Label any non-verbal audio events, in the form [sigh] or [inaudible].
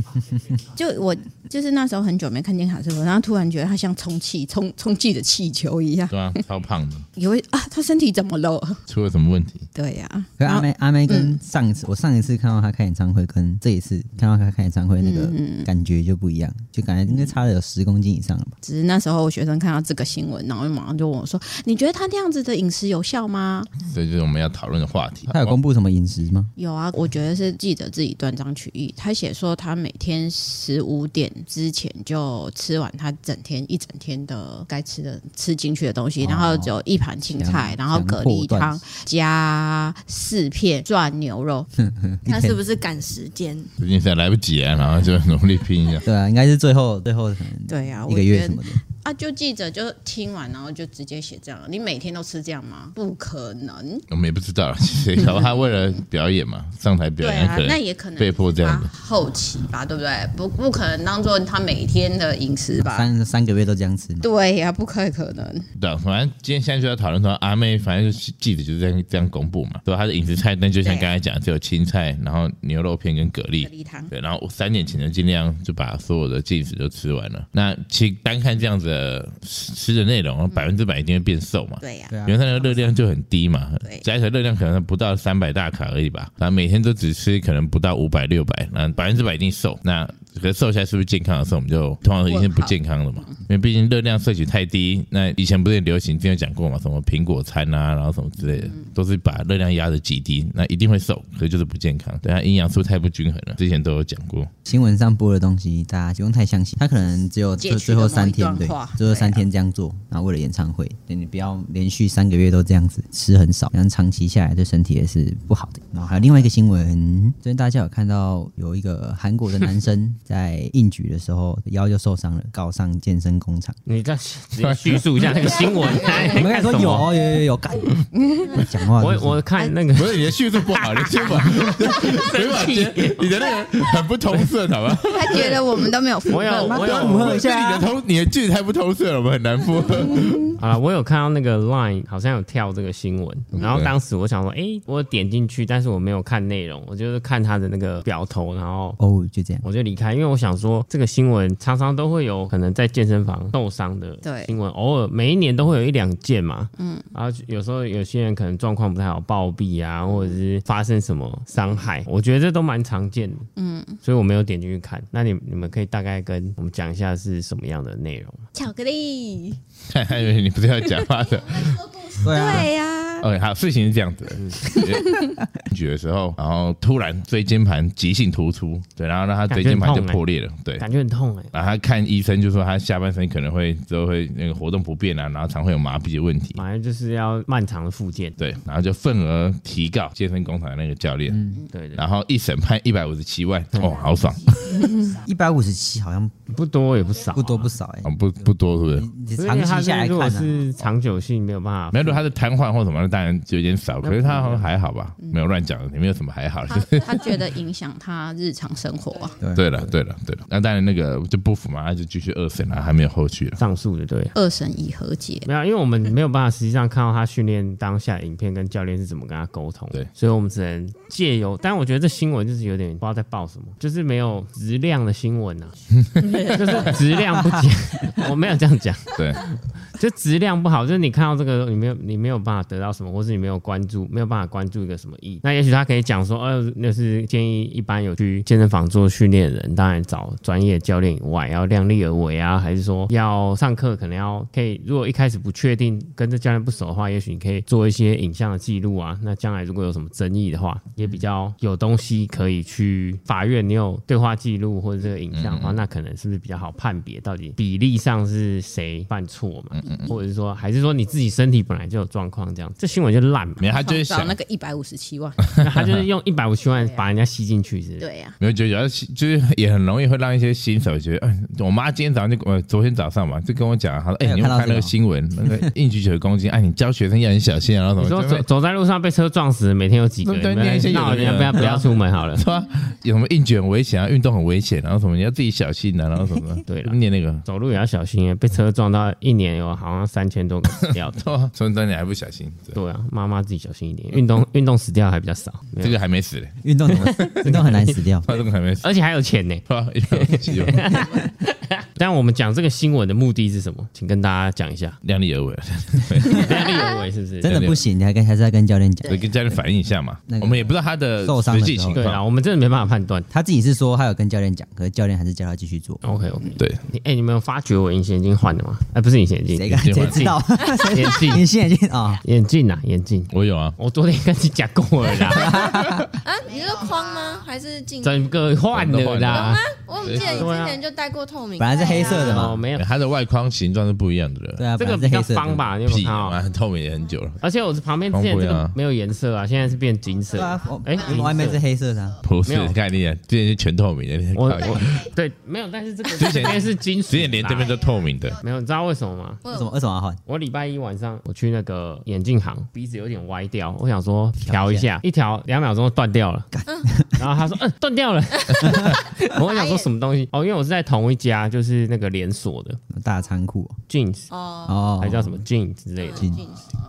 就我就是那时候很久没看见卡斯伯，然后突然觉得他像充气充充气的气球一样，对啊，超胖的，以为啊他身体怎么了？出了什么问题？对啊呀、可是然阿后嗯妹阿妹跟上一次我上一次看到她开演唱会，跟这一次看到她开演唱会那个嗯感觉就不一样，就感觉应该差了有十公斤以上了吧？只是那时候我学生看到这个新闻，然后马上就问我说：“你觉得他那样子的饮食有效吗所以就是我们要讨论的话题。她有公布什么饮食吗？”？ [laughs] 有啊，我觉得是记者自己断章取义。他写说他每天十五点之前就吃完他整天一整天的该吃的吃进去的东西，哦然后只有一盘青强菜，然后强蛤蜊迫断汤加四片涮牛肉。他是不是赶时间？最近实在来不及啊，然后就努力拼一下。对啊，应该是最后最后可能对啊，一我个觉月得什么的，啊，就记者就听完，然后就直接写这样。你每天都吃这样吗？不可能。我们也不知道，其实 [laughs] 然后他为了表演嘛，上台表对演啊可，那能也可能被迫这样子。后期吧，对不对？不不可能当做他每天的饮食吧？三三个月都这样吃嘛？对呀、不可可能。对啊，反正今天现在就要讨论说阿妹，反正就是记者就是这样这样公布嘛，对吧？她的饮食菜单就像对啊刚才讲，只有青菜，然后牛肉片跟蛤蜊蛤。蜊汤，对，然后我三点前就尽量就把所有的进食都吃完了。那其实单看这样子的吃吃的内容，百分之百一定会变瘦嘛。对呀、对啊原，来的热量就很低嘛对，加起来热量可能不到三百大卡而已吧。然后每天都只吃可能不到五百六百，那百分之百一定瘦。那可是瘦下来是不是健康的时候，我们就通常已经不健康了嗯嘛，因为毕竟热量摄取太低。那以前不是也流行之前讲过嘛，什么苹果餐啊，然后什么之嗯类的，都是把热量压得极低，那一定会瘦，可是就是不健康。对啊，营养素太不均衡了，之前都有讲过。新闻上播的东西大家就不用太相信，他可能只有截最取最的后某三一天段对话，最后对啊三天这样做，然后为了演唱会，对你不要连续三个月都这样子吃很少，这样长期下来对身体也是不好的。然后还有另外一个新闻，昨天大家有看到有一个韩国的男生在硬举的时候腰就受伤了，告上健身工厂。你再直接叙述一下那个新闻。我你们刚才说有哦有有有啊干，讲话我就是我看那个不是你的叙述不好，你的新 [laughs] 闻没法接，你的那个很不通顺，好吧？他觉得我们都没有福 [laughs] 我有分吗？我有符合一下你的通，你的句太不通顺了，我们很难复合。好了，我有看到那个 Line 好像有跳这个新闻，然后当时我想说，诶，我点进去，但是我没有看内容，我就是看他的那个表头，然后。哦就这样。我就离开，因为我想说，这个新闻常常都会有可能在健身房受伤的对新闻，偶尔每一年都会有一两件嘛。嗯，然后有时候有些人可能状况不太好，暴毙啊，或者是发生什么伤害，我觉得这都蛮常见的。嗯，所以我没有点进去看。那你你们可以大概跟我们讲一下是什么样的内容吗？巧克力，还以为你不是要讲话的。对啊，对呀、 OK，好，事情是这样子的，举的时候，然后突然椎间盘急性突出，对，然后让他椎间盘就破裂了，对。感觉很痛哎、然后他看医生就说他下半身可能会之后会那个活动不便啊，然后常会有麻痹的问题，马上就是要漫长的复健。对，然后就份额提告健身工厂的那个教练，对对，然后一审判一百五十七万，哦，好爽，一百五十七好像不多也不少啊、不多不少哎、啊不不多是不是？你所以长他期是下来如果看啊，是长久性没有办法，啊没有，如果他是瘫痪或什么，那当然就有点少。可是他好像还好吧，没有乱讲，你没有什么还好。就他是他觉得影响他日常生活啊， [laughs] 对了，对了，对了。那当然那个就不服嘛，他就继续二审了，还没有 [laughs] 后续了。上诉的对了。二审已和解，没有，因为我们没有办法实际上看到他训练当下的影片跟教练是怎么跟他沟通，对，所以我们只能借由，但我觉得这新闻就是有点不知道在报什么，就是没有质量的新闻啊，就是质量不佳， [laughs] 我没有这样讲，对，就质量不好，就是你看到这个，你没有你没有办法得到什么，或是你没有关注，没有办法关注一个什么意义。那也许他可以讲说，呃，那是建议一般有去健身房做训练的人，当然找专业教练以外，要量力而为啊，还是说要上课可能要可以，如果一开始不确定跟这教练不熟的话，也许你可以做一些影像的记录啊。那将来如果有什么争议的话，也比较有东西可以去法院，你有对话记录或者这个影像的话，那可能是不是比较好判别到底比例上是谁犯错嘛？或者是说，还是说你自己身体本来就有状况这样？这新闻就烂 [laughs] 嘛，没有，他啊就是找想那个一百五十七万，那他就是用一百五十万把人家吸进去，是不是？对呀、没有，就有就是也很容易会让一些新手觉得，哎，我妈今天早上就呃，昨天早上嘛，就跟我讲，她说，哎，哎你有没看到有看这那个个新闻，那个硬举九公斤，哎，你教学生要很小心啊，然后你什说么，走就走在路上被车撞死，每天有几个？对你们念一些有的那我没有的。不要不要出门好了啊 [laughs] 说有什么硬举很危险啊，运动很危险，然后什么你要自己小心啊，然后什么，对啦就念那个，。走路也要小心啊！被车撞到一年有好像三千多个死掉的说说真的你还不小心，对对啊，妈妈自己小心一点。运动运动死掉还比较少，没有这个还没死嘞，运动怎么运动很难死掉，他这个还没死，而且还有钱 [laughs] 呢。啊，一百五十七万。但我们讲这个新闻的目的是什么？请跟大家讲一下 [laughs] 量力而为，量力而为是不是？真的不行，你还跟还是要跟教练讲对，。跟家人反映一下嘛那，个我们也不知道他的受伤实的际时情候对况啊，，我们真的没办法判断。他自己是说他有跟教练讲，可是教练还是叫他继续做。 OK OK，对，你哎、你们有发觉我隐形眼镜换了吗？哎、不是隐形眼谁镜，敢谁知 [laughs] 道？眼 [laughs] 镜，你现在已经啊，眼镜啊，眼镜。我有啊，我昨天跟你讲过了啦，啊，你是框吗？还是镜？整个换了啦啊。，我怎么记得你对啊之前就戴过透明，本来是黑色的嘛哦，没有，它的外框形状是不一样的了对。啊，这本来个是比较黑色的方，吧？你有没有屁看到？啊，透明也很久了。而且我旁边之前方这不一样个啊没有颜色啊，现在是变金色对啊，我。哎，我外面银是色黑色的啊，不是没有，你看你眼之前是全透明的，你我看我对没有，但是这个之前这边是金属，之前连这边都透明的，没有，你知道为什么吗？我为有什么为什么要换？我礼拜一晚上我去那个眼镜行，鼻子有点歪掉，我想说调一下，一调两秒钟就断掉了。 [laughs] 然后他说：“嗯，断掉了。”我想说什么东西？哦，因为我是在同一家，就是那个连锁的大仓库 Jeans，哦，哦，还叫什么 Jeans 之类的。进